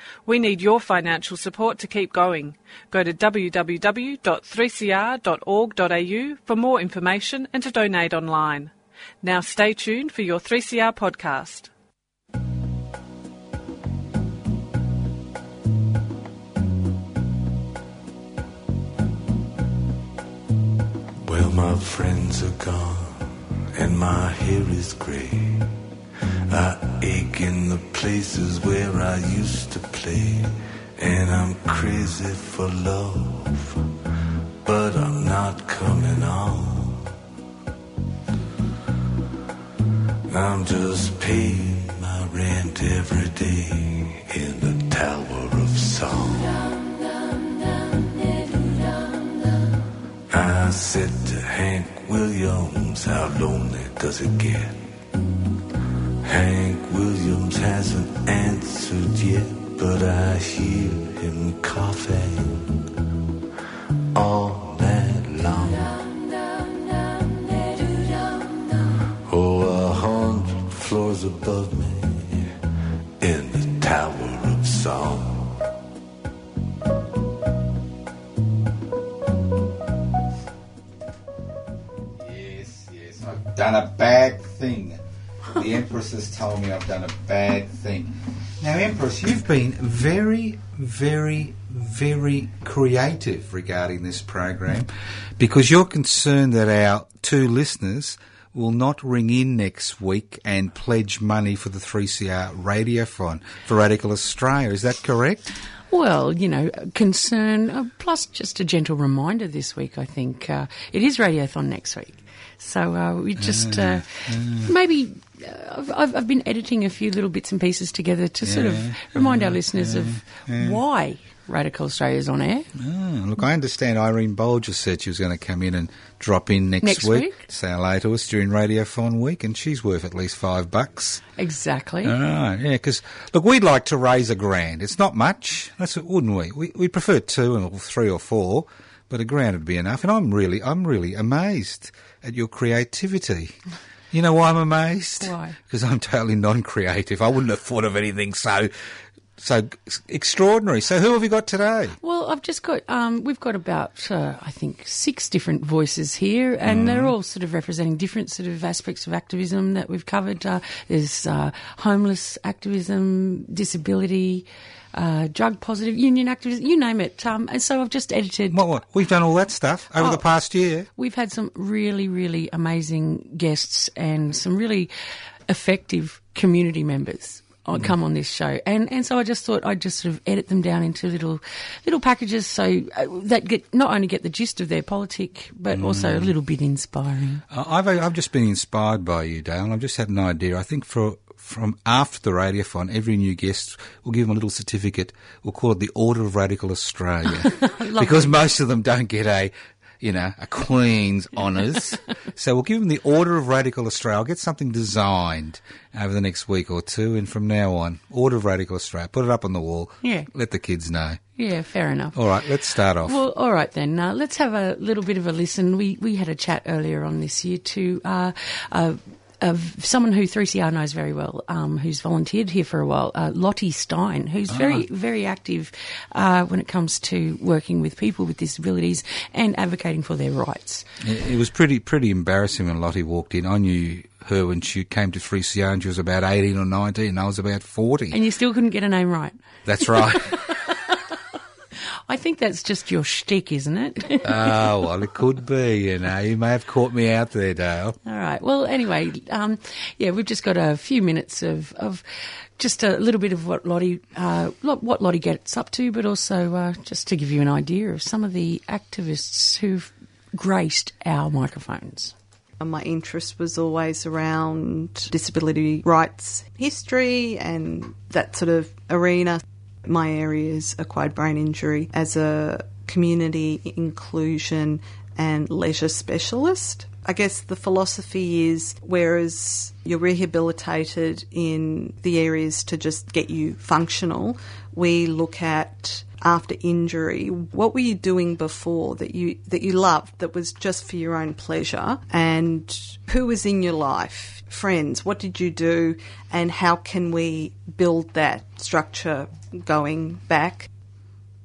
We need your financial support to keep going. Go to www.3cr.org.au for more information and to donate online. Now stay tuned for your 3CR podcast. My friends are gone and my hair is grey. I ache in the places where I used to play. And I'm crazy for love, but I'm not coming on. I'm just paying my rent every day in the Tower of Song. I said to Hank Williams, how lonely does it get? Hank Williams hasn't answered yet, but I hear him coughing all The Empress has told me I've done a bad thing. Now, Empress, you've been very, very, very creative regarding this program because you're concerned that our two listeners will not ring in next week and pledge money for the 3CR Radiothon for Radical Australia. Is that correct? Well, you know, concern, uh, plus just a gentle reminder this week, I think. Uh, it is Radiothon next week. So uh, we just uh, maybe. Uh, I've- I've, been editing a few little bits and pieces together to sort of remind our listeners of why Radical Australia is on air. Oh, look, I understand Irene Bolger said she was going to come in and drop in next, Next week, week? say hello to us during Radiothon week, and she's worth at least five bucks. Exactly. Right, yeah, because look, we'd like to raise a grand. It's not much, that's it, wouldn't we? we? We'd prefer two or three or four, but a grand would be enough. And I'm really, I'm really amazed at your creativity. You know why I'm amazed? Why? Because I'm totally non-creative. I wouldn't have thought of anything so, so extraordinary. So who have you got today? Well, I've just got, um, we've got about, uh, I think, six different voices here, and Mm. they're all sort of representing different sort of aspects of activism that we've covered. Uh, there's uh, homeless activism, disability, uh, drug positive, union activism, you name it. Um, and so I've just edited. What, what? We've done all that stuff over Oh. the past year. We've had some really, really amazing guests and some really effective community members on- come on this show, and and so I just thought I'd just sort of edit them down into little little packages so uh, that get not only get the gist of their politic, but also a little bit inspiring. Uh, I've I've just been inspired by you, Dale. I've just had an idea. I think for from after the radiothon, every new guest will give them a little certificate. We'll call it the Order of Radical Australia, because most of them don't get a you know a Queen's honours. so we'll give them the Order of Radical Australia. I'll get something designed over the next week or two, and from now on, Order of Radical Australia. Put it up on the wall. Yeah. Let the kids know. Yeah, fair enough. All right, let's start off. Well, all right then. Uh, let's have a little bit of a listen. We we had a chat earlier on this year to uh, uh, of someone who 3CR knows very well, um, who's volunteered here for a while, uh, Lottie Stein, who's very very active uh, when it comes to working with people with disabilities and advocating for their rights. It, it was pretty pretty embarrassing when Lottie walked in. I knew her when she came to 3CR and she was about 18 or 19 and I was about 40. And you still couldn't get a name right. That's right. I think that's just your shtick, isn't it? oh, well, it could be, you know. You may have caught me out there, Dale. All right. Well, anyway, um, yeah, we've just got a few minutes of, of just a little bit of what Lottie, uh, what Lottie gets up to, but also uh, just to give you an idea of some of the activists who've graced our microphones. My interest was always around disability rights history and that sort of arena. My area is acquired brain injury as a community inclusion and leisure specialist. I guess the philosophy is whereas you're rehabilitated in the areas to just get you functional, we look at after injury, what were you doing before that you that you loved that was just for your own pleasure and who was in your life? Friends, what did you do and how can we build that structure going back?